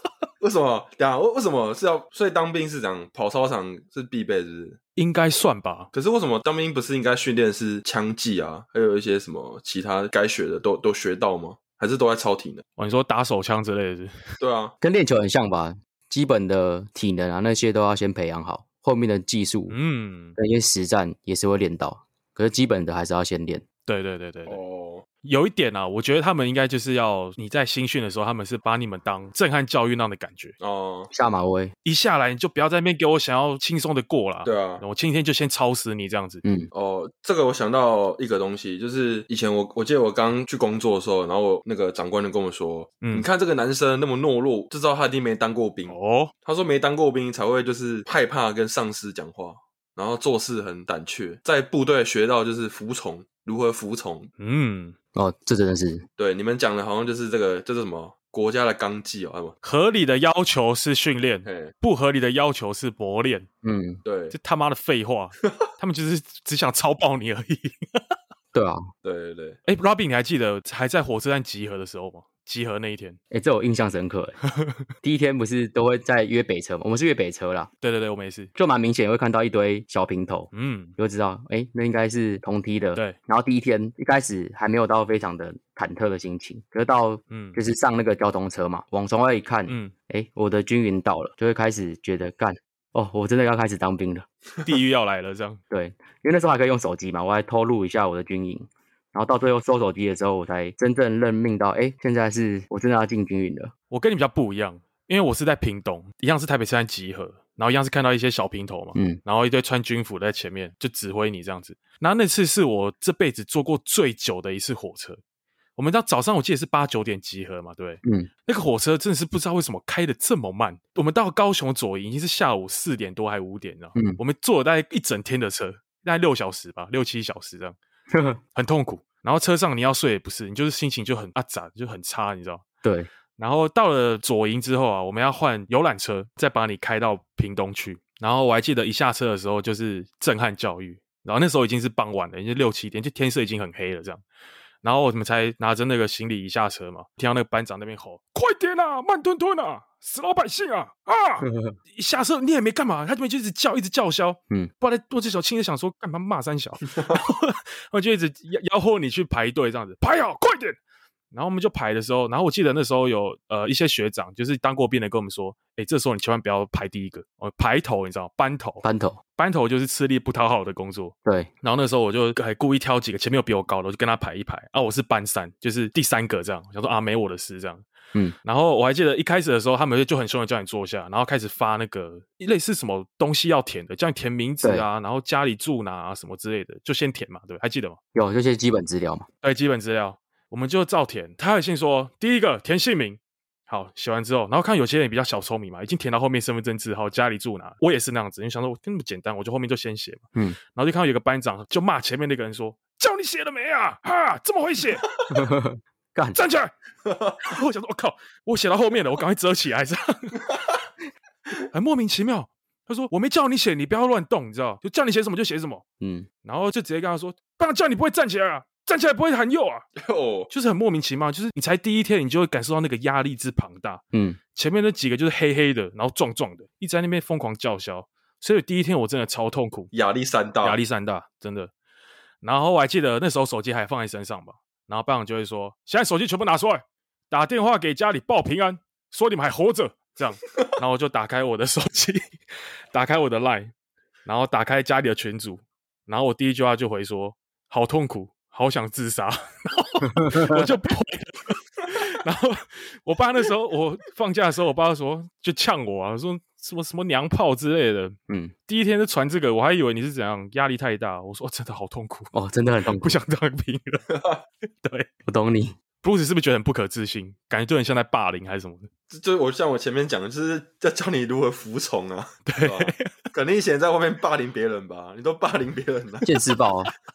为什么？等一下为为什么是要？所以当兵是这样，跑操场是必备，是不是？应该算吧，可是为什么当兵不是应该训练是枪技啊，还有一些什么其他该学的都都学到吗？还是都在操体能？哦，你说打手枪之类的是，对啊，跟练球很像吧？基本的体能啊那些都要先培养好，后面的技术嗯，跟一些实战也是会练到，可是基本的还是要先练。对对对对对，哦，有一点啊，我觉得他们应该就是要你在新训的时候，他们是把你们当震撼教育那样的感觉，哦，下马威，一下来你就不要在那边给我想要轻松的过啦。对啊，我今天就先抄死你这样子。嗯，哦，这个我想到一个东西，就是以前我我记得我刚去工作的时候，然后我那个长官就跟我说，嗯你看这个男生那么懦弱，就知道他一定没当过兵。哦，他说没当过兵才会就是害怕跟上司讲话，然后做事很胆怯，在部队学到就是服从如何服从。嗯，哦，这真的是对，你们讲的好像就是这个，这是什么国家的纲纪哦，哎不合理的要求是训练，嘿，不合理的要求是磨练，嗯，对这他妈的废话，他们就是只想抄爆你而已。对啊，对对 对，哎，Robin，你还记得还在火车站集合的时候吗？集合那一天，哎、这我印象深刻欸。第一天不是都会在约北车吗？我们是约北车啦，对对对，我没事。就蛮明显会看到一堆小平头，嗯，你就知道，哎、那应该是同梯的。对，然后第一天一开始还没有到非常的忐忑的心情，可是到嗯就是上那个交通车嘛，往窗外一看，哎、嗯，我的军营到了，就会开始觉得干，哦，我真的要开始当兵了。地狱要来了，这样。对，因为那时候还可以用手机嘛，我还偷录一下我的军营，然后到最后收手机的时候，我才真正认命到，哎，现在是我真的要进军营了。我跟你比较不一样，因为我是在屏东，一样是台北车站集合，然后一样是看到一些小平头嘛，嗯， 然后一堆穿军服的在前面就指挥你这样子。然后那次是我这辈子坐过最久的一次火车。我们到早上我记得是八九点集合嘛，对不对？嗯，那个火车真的是不知道为什么开的这么慢。我们到高雄左营已经是下午四点多还五点，你知道吗嗯我们坐了大概一整天的车，大概六小时吧，六七小时这样。很痛苦。然后车上你要睡也不是，你就是心情就很啊咋，就很差，你知道。对，然后到了左营之后啊，我们要换游览车，再把你开到屏东去。然后我还记得一下车的时候就是震撼教育，然后那时候已经是傍晚了，已经六七点，就天色已经很黑了这样。然后我们才拿着那个行李一下车嘛，听到那个班长那边吼：“快点啊，慢吞吞啊，死老百姓啊啊！”一下车你也没干嘛，他这边就一直叫，一直叫嚣，嗯，不然多这手轻着想说干嘛骂三小，然后我就一直吆吆喝你去排队这样子，排好快点。然后我们就排的时候，然后我记得那时候有呃一些学长就是当过兵的跟我们说，哎，这时候你千万不要排第一个，哦，排头你知道，班头，班头，班头就是吃力不讨好的工作。对，然后那时候我就还故意挑几个前面有比我高的，我就跟他排一排啊，我是班三，就是第三个这样，我想说啊没我的事这样。嗯，然后我还记得一开始的时候，他们就很凶的叫你坐下，然后开始发那个类似什么东西要填的，叫你填名字啊，然后家里住哪啊什么之类的，就先填嘛，对不对？还记得吗？有这些基本资料 嘛，对，基本资料我们就照填。他有先说第一个填姓名，好，写完之后，然后看有些人比较小聪明嘛，已经填到后面身份证字号、家里住哪，我也是那样子，因为想说我那么简单，我就后面就先写嘛。嗯，然后就看到有个班长就骂前面那个人说：“叫你写了没啊？啊，这么会写，干，站起来！”我想说，我、靠，我写到后面了，我赶快折起来，这样 很莫名其妙。他说：“我没叫你写，你不要乱动，你知道？就叫你写什么就写什么。”嗯，然后就直接跟他说：“班长叫你不会站起来啊，站起来不会喊右啊。”哦，就是很莫名其妙，就是你才第一天，你就会感受到那个压力之庞大。嗯，前面那几个就是黑黑的，然后壮壮的，一直在那边疯狂叫嚣。所以第一天我真的超痛苦，压力山大，压力山大，真的。然后我还记得那时候手机还放在身上吧，然后班长就会说：“现在手机全部拿出来，打电话给家里报平安，说你们还活着。”这样，然后我就打开我的手机， 打开我的 LINE，然后打开家里的群组，然后我第一句话就回说：“好痛苦，好想自杀。” 然后我就不回了。 然后我爸那时候我放假的时候，我爸说就呛我啊，说什么什么娘炮之类的。嗯，第一天就传这个，我还以为你是怎样压力太大。我说、哦真的好痛苦， 哦，真的很痛苦不，想当兵了。对我懂你。 ，Bruce 是不是觉得很不可置信？感觉就很像在霸凌还是什么的？这就我像我前面讲的，就是在教你如何服从啊，对吧？可能以前在外面霸凌别人吧，你都霸凌别人了、见识报，